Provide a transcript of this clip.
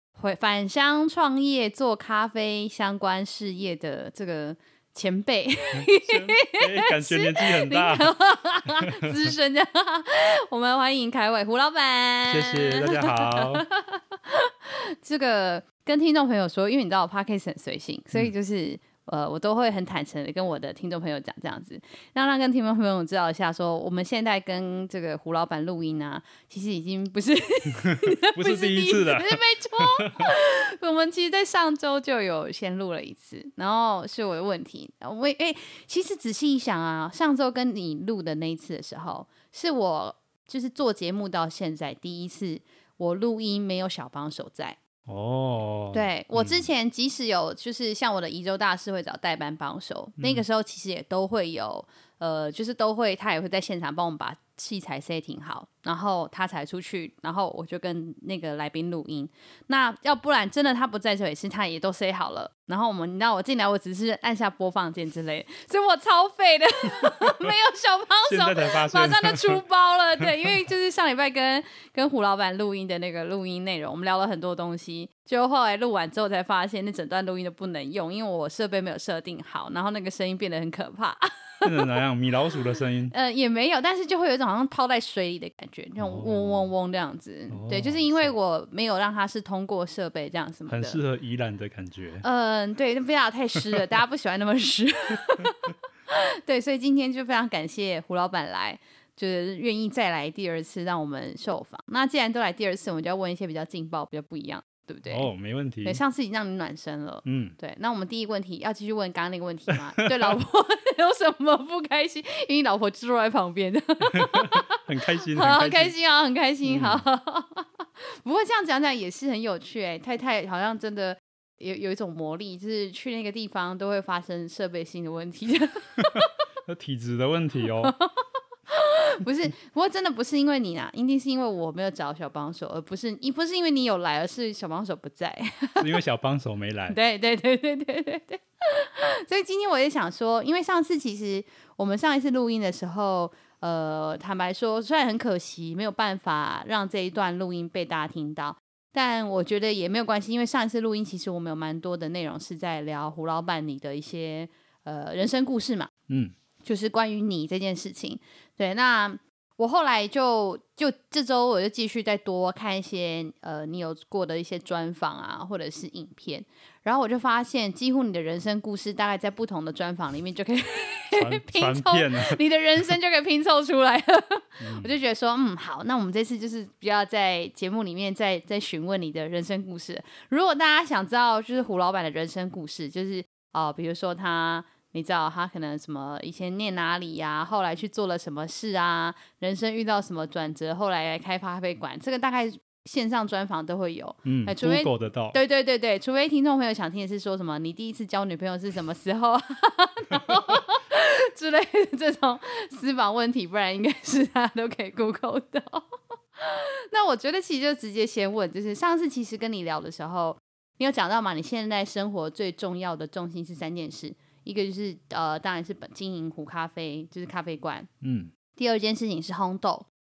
回返乡创业做咖啡相关事业的这个前辈哎，感觉年纪很大。 资深的， 我们欢迎凯伟胡老板，谢谢大家好，这个跟听众朋友说，因为你知道我 podcast 很随性，所嗯以就是、呃，我都会很坦诚的跟我的听众朋友讲这样子，让让跟听众朋友知道一下说我们现在跟这个胡老板录音啊，其实已经不是不是第一次 的不，是没错。我 们其实，在上周就有先录了一次，然后是我的问题。我也哎、其实仔细一想啊，上周跟你录的那一次的时候，是我就是做节目到现在第一次我录音没有小帮手在。哦，对我之嗯前即使有就是像我的宜州大师会找代班帮手，那嗯个时候其实也都会有呃，就是都会他也会在现场帮我们把器材 setting 好，然后他才出去，然后我就跟那个来宾录音。那要不然真的他不在这里是他也都 set 好了，然后我们你知道我进来我只是按下播放键之类的，所以我超废的， 没有小现帮手在，才发马现，上就出包了。对，因为就是上礼拜跟跟胡老板录音的那个录音内容，我们聊了很多东西，就后来录完之后才发现，那整段录音都不能用，因为我设备没有设定好，然后那个声音变得很可怕。变成哪样？米老鼠的声 音，呃，也没有，但是就会有一种好像泡在水里的感觉，那种嗡嗡嗡这样子。哦对，就是因为我没有让它是通过设备这样什么很的。适合宜兰的感觉。嗯，对，不要太湿了，大家不喜欢那么湿。 对，所以今天就非常感谢胡老板来，就是愿意再来第二次让我们受访。那既然都来第二次，我们就要问一些比较劲爆、比较不一样，对不对？哦，没问题对，。上次已经让你暖身了。嗯，对，那我们第一个问题要继续问刚刚那个问题吗？ 对老婆有什么不开心？因为你老婆就坐在旁边，很开 心，好，很很开开心。嗯心啊，很开心。好， 不过这样讲讲也是很有趣哎、太太好像真的有有一种魔力，就是去那个地方都会发生设备性的问题， 那体质的问题哦，不是？不过真的不是因为你啦，一定是因为我没有找小帮手，而不是不是因为你有来，而是小帮手不在。是因为小帮手没 来。对对对对对对对。 所以今天我也想说，因为上次其实我们上一次录音的时候，呃，坦白说，虽然很可惜没有办法让这一段录音被大家听到，但我觉得也没有关系，因为上一次录音其实我们有蛮多的内容是在聊胡老板你的一些呃人生故事嘛。 嗯，就是关于你这件事情。对，那我后来就就这周我就继续再多看一些呃你有过的一些专访啊，或者是影片，然后我就发现，几乎你的人生故事大概在不同的专访里面就可以传 拼传凑片啊，你的人生就可以拼凑出来了。我就觉得说，嗯，好，那我们这次就是不要在节目里面再再询问你的人生故事了。如果大家想知道，就是胡老板的人生故事，就是哦、呃比如说他。你知道他可能什么以前念哪里呀、后来去做了什么事啊？人生遇到什么转折？后来来开咖啡馆，这个大概线上专访都会有。嗯哎除非，Google 得到。对对对对，除非听众朋友想听的是说什么，你第一次交女朋友是什么时候，然后之类的这种私房问题，不然应该是大家都可以 Google 到。 那我觉得其实就直接先问，就是上次其实跟你聊的时候，你有讲到嘛，你现在生活最重要的重心是三件事，一个就是呃，当然是本经营壶咖啡，就是咖啡馆；嗯，第二件事情是烘豆，